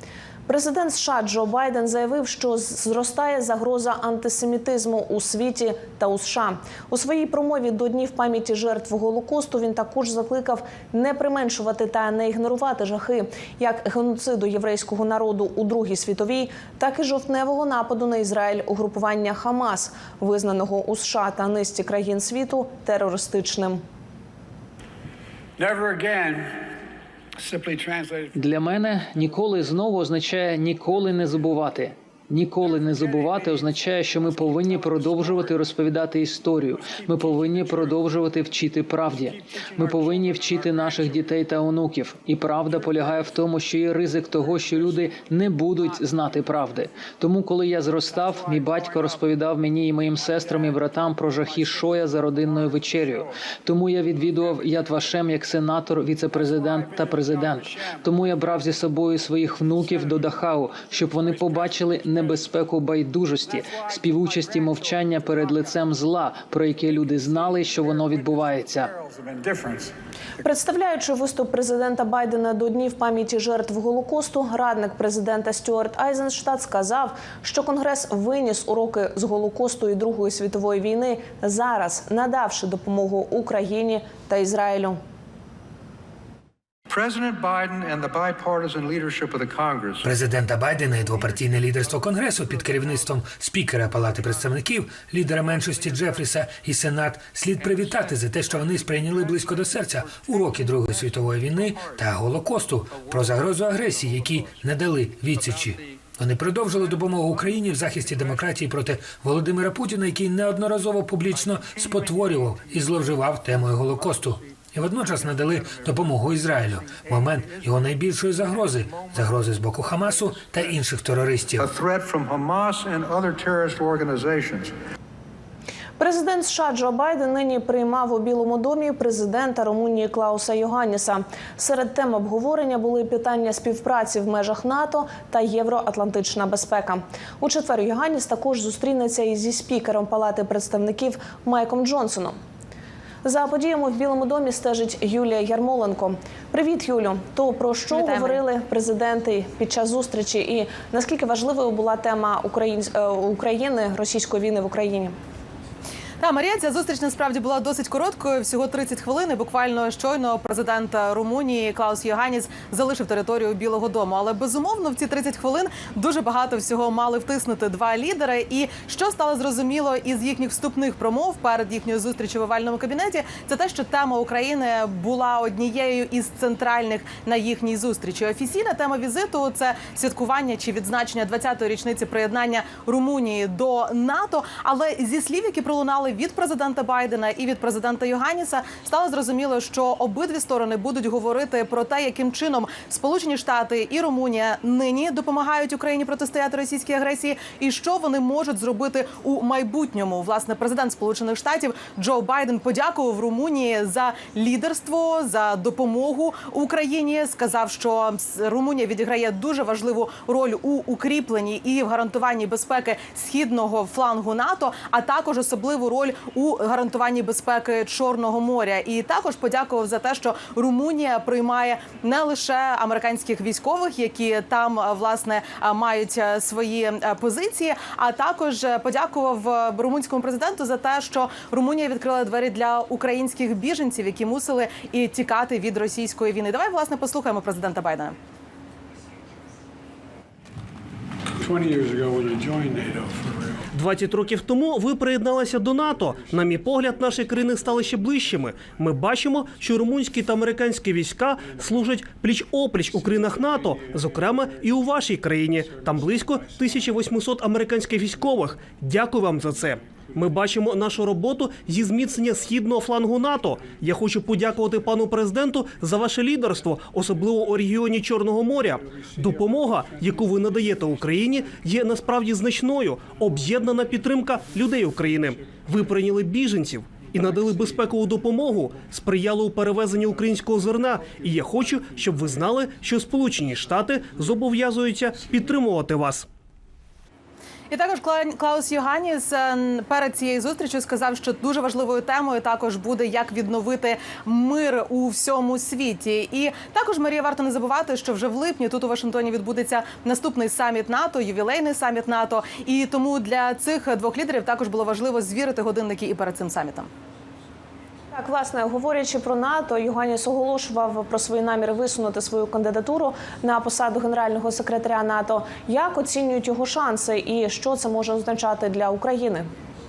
Президент США Джо Байден заявив, що зростає загроза антисемітизму у світі та у США. У своїй промові до днів пам'яті жертв голокосту він також закликав не применшувати та не ігнорувати жахи як геноциду єврейського народу у Другій світовій, так і жовтневого нападу на Ізраїль угрупування Хамас, визнаного у США та низці країн світу терористичним. Never again, Для мене ніколи знову означає ніколи не забувати. Ніколи не забувати означає, що ми повинні продовжувати розповідати історію. Ми повинні продовжувати вчити правді. Ми повинні вчити наших дітей та онуків. І правда полягає в тому, що є ризик того, що люди не будуть знати правди. Тому, коли я зростав, мій батько розповідав мені і моїм сестрам і братам про жахи Шоя за родинною вечерею. Тому я відвідував Яд Вашем як сенатор, віцепрезидент та президент. Тому я брав зі собою своїх внуків до Дахау, щоб вони побачили небезпеку байдужості, співучасті мовчання перед лицем зла, про яке люди знали, що воно відбувається. Представляючи виступ президента Байдена до днів пам'яті жертв голокосту, радник президента Стюарт Айзенштадт сказав, що конгрес виніс уроки з голокосту і Другої світової війни зараз, надавши допомогу Україні та Ізраїлю. Президента Байдена і двопартійне лідерство Конгресу під керівництвом спікера Палати представників, лідера меншості Джефріса і Сенат слід привітати за те, що вони сприйняли близько до серця уроки Другої світової війни та Голокосту про загрозу агресії, які не дали відсічі. Вони продовжили допомогу Україні в захисті демократії проти Володимира Путіна, який неодноразово публічно спотворював і зловживав темою Голокосту. І водночас надали допомогу Ізраїлю в момент його найбільшої загрози загрози з боку Хамасу та інших терористів. Президент США Джо Байден нині приймав у Білому домі президента Румунії Клауса Йоганніса. Серед тем обговорення були питання співпраці в межах НАТО та євроатлантична безпека. У четвер Йоганніс також зустрінеться із зі спікером Палати представників Майком Джонсоном. За подіями в Білому домі стежить Юлія Ярмоленко. Привіт, Юлю. То про що Вітаємо. говорили президенти під час зустрічі, і наскільки важливою була тема е, України російської війни в Україні? Та Марія, ця зустріч насправді була досить короткою, всього 30 хвилин. І буквально щойно президент Румунії Клаус Йоганіс залишив територію Білого Дому. Але безумовно в ці 30 хвилин дуже багато всього мали втиснути два лідери. І що стало зрозуміло із їхніх вступних промов перед їхньою зустрічю в овальному кабінеті, це те, що тема України була однією із центральних на їхній зустрічі. Офіційна тема візиту це святкування чи відзначення 20-ї річниці приєднання Румунії до НАТО. Але зі слів, які пролунали від президента Байдена і від президента Йоганіса, стало зрозуміло, що обидві сторони будуть говорити про те, яким чином Сполучені Штати і Румунія нині допомагають Україні протистояти російській агресії, і що вони можуть зробити у майбутньому. Власне, президент Сполучених Штатів Джо Байден подякував Румунії за лідерство за допомогу Україні. Сказав, що Румунія відіграє дуже важливу роль у укріпленні і в гарантуванні безпеки східного флангу НАТО, а також особливу роль у гарантуванні безпеки Чорного моря. І також подякував за те, що Румунія приймає не лише американських військових, які там е, власне е, мають е, свої позиції, а також подякував румунському президенту за те, що Румунія відкрила двері для українських біженців, які мусили і тікати від російської війни. Давай власне послухаємо президента Байдена. 20 years ago when I joined NATO for. 20 років тому ви приєдналися до НАТО. На мій погляд, наші країни стали ще ближчими. Ми бачимо, що румунські та американські війська служать пліч опліч у країнах НАТО, зокрема і у вашій країні. Там близько 1800 американських військових. Дякую вам за це. Ми бачимо нашу роботу зі зміцнення східного флангу НАТО. Я хочу подякувати пану президенту за ваше лідерство, особливо у регіоні Чорного моря. Допомога, яку ви надаєте Україні, є насправді значною. Об'єднана підтримка людей України. Ви прийняли біженців. І надали безпекову допомогу, сприяли у перевезенні українського зерна. І я хочу, щоб ви знали, що Сполучені Штати зобов'язуються підтримувати вас. І також Кла- Клаус Йоганіс е, перед цією зустрічю сказав, що дуже важливою темою також буде як відновити мир у всьому світі. І також Марія варто не забувати, що вже в липні тут у Вашингтоні відбудеться наступний саміт НАТО, ювілейний саміт НАТО. І тому для цих двох лідерів також було важливо звірити годинники і перед цим самітом. Так, власне, говорячи про НАТО, Юганіс оголошував про свої наміри висунути свою кандидатуру на посаду генерального секретаря НАТО. Як оцінюють його шанси, і що це може означати для України?